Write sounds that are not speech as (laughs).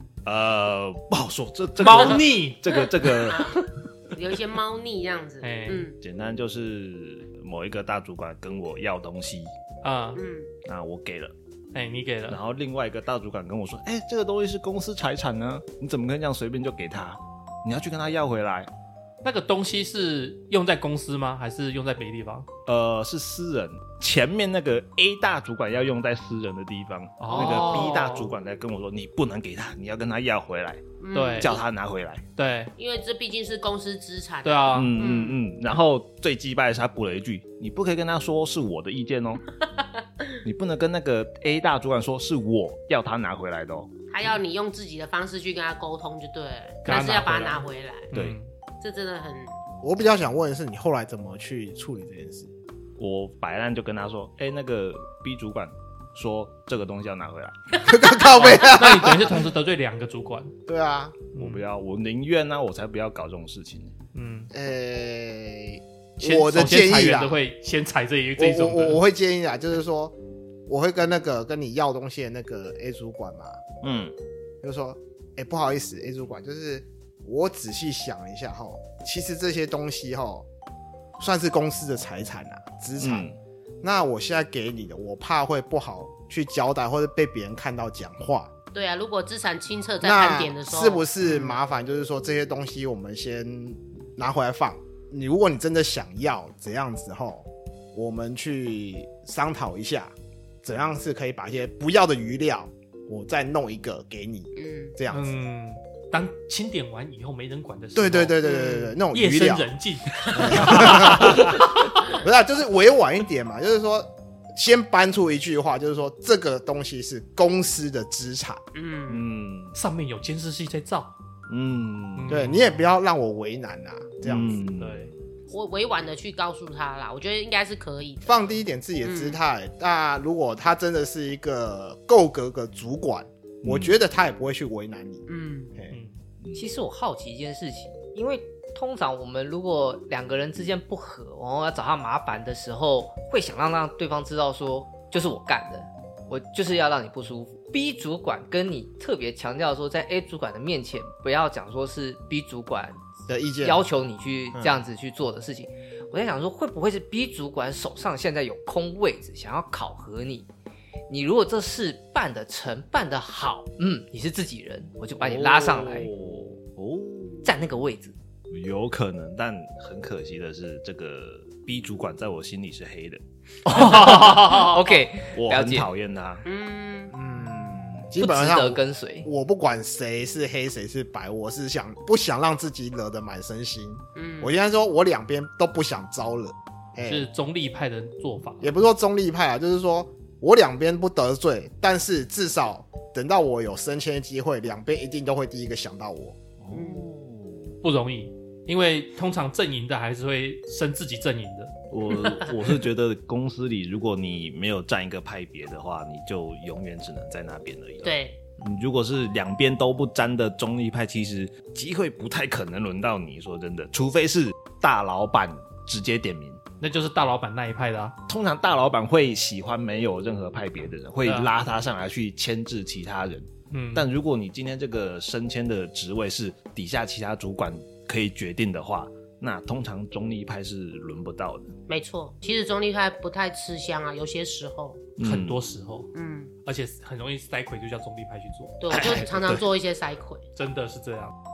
呃，不好说。这这个猫腻，这个这个，有一些猫腻这样子。哎嗯简单就是某一个大主管跟我要东西，啊，嗯，那我给了。哎，你给然了，后另外一个大主管跟我说：“哎、啊这个东西是公司财产呢，你怎么可以这样随便就给他？你要去跟他要回来。”那个东西是用在公司吗？还是用在别的地方？呃，是私人。前面那个 A 大主管要用在私人的地方，哦那个 B 大主管来跟我说，你不能给他，你要跟他要回来，嗯对叫他拿回来。对因为这毕竟是公司资产。对啊，嗯嗯嗯。然后最鸡掰的是他补了一句，你不可以跟他说是我的意 (laughs) 见哦，你不能跟那个 A 大主管说是我要他拿回来的哦。他要你用自己的方式去跟他沟通就对了，跟他但是要把它拿拿回来，对嗯这真的很我比较想问的是，你后来怎么去处理这件事？我摆烂就跟他说，哎，那个 B 主管说这个东西要拿回来，靠背啊，那你等于是同时得罪两个主 (laughs) 管。对啊，我不要，我宁愿啊呢、我才不要搞这种事情。嗯，呃、先我的首先建裁议员啦的，会先踩这一这一我我种我我的。会建议啊，就是说，我会跟那个跟你要东西的那个 A 主管嘛，嗯，就说，哎、不好意思，A 主管，就是我仔细想了一下哈，其实这些东西哈，算是公司的财产啊，资产。嗯那我现在给你的，我怕会不好去交代，或者被别人看到讲话。对啊。如果资产清册在盘那点的时候，是不是麻烦？就是说这些东西我们先拿回来放。你如果你真的想要怎样子后，我们去商讨一下，怎样是可以把一些不要的余料，我再弄一个给你，嗯，这样子。嗯，当清点完以后没人管的时候，对对，对对对对对，那种嗯夜余深料人静，不是啊、就是委婉一点嘛，就是说先搬出一句话，就是说这个东西是公司的资产，嗯，嗯上面有监视器在照。嗯嗯对你也不要让我为难啊，这样子、嗯对，我委婉的去告诉他啦，我觉得应该是可以的。放低一点自己的姿态。那如果他真的是一个够格的主管，我觉得他也不会去为难你。嗯，嘿嗯，其实我好奇一件事情，因为通常我们如果两个人之间不和，然后要找他麻烦的时候，会想让让对方知道说，就是我干的，我就是要让你不舒服。B 主管跟你特别强调说，在 A 主管的面前不要讲说是 B 主管的意见要求你去这样子去做的事情。我在想说，会不会是 B 主管手上现在有空位置，想要考核你？你如果这事办得成、办得好，嗯，你是自己人，我就把你拉上来。哦，站那个位 (laughs) 置。有可能，但很可惜的是，这个 B 主管在我心里是黑的，哦 OK，我了很解，讨厌他。嗯，嗯，基不本值上得跟随。我不管谁是黑谁是白，我是想不想让自己惹得满身腥。嗯，我应该说，我两边都不想招惹。嘿是中立派的做法。也不是说中立派啊，就是说我两边不得罪，但是至少等到我有升迁的机会，两边一定都会第一个想到我。哦，不容易，因为通常阵营的还是会升自己阵营的。我 (laughs) 我是觉得公司里，如果你没有站一个派别的话，你就永远只能在那边而已。，对，你如果是两边都不沾的中立派，其实机会不太可能轮到你。说真的，除非是大老板直接点名。那就是大老板那一派的、啊，通常大老板会喜欢没有任何派别的人，会对啊拉他上来去牵制其他人。嗯，但如果你今天这个升迁的职位是底下其他主管可以决定的话，那通常中立派是轮不到的。没错。其实中立派不太吃香啊，有些时候，很多时候，嗯，而且很容易塞亏，就叫中立派去做，对，我哎就常常做一些塞亏。真的是这样。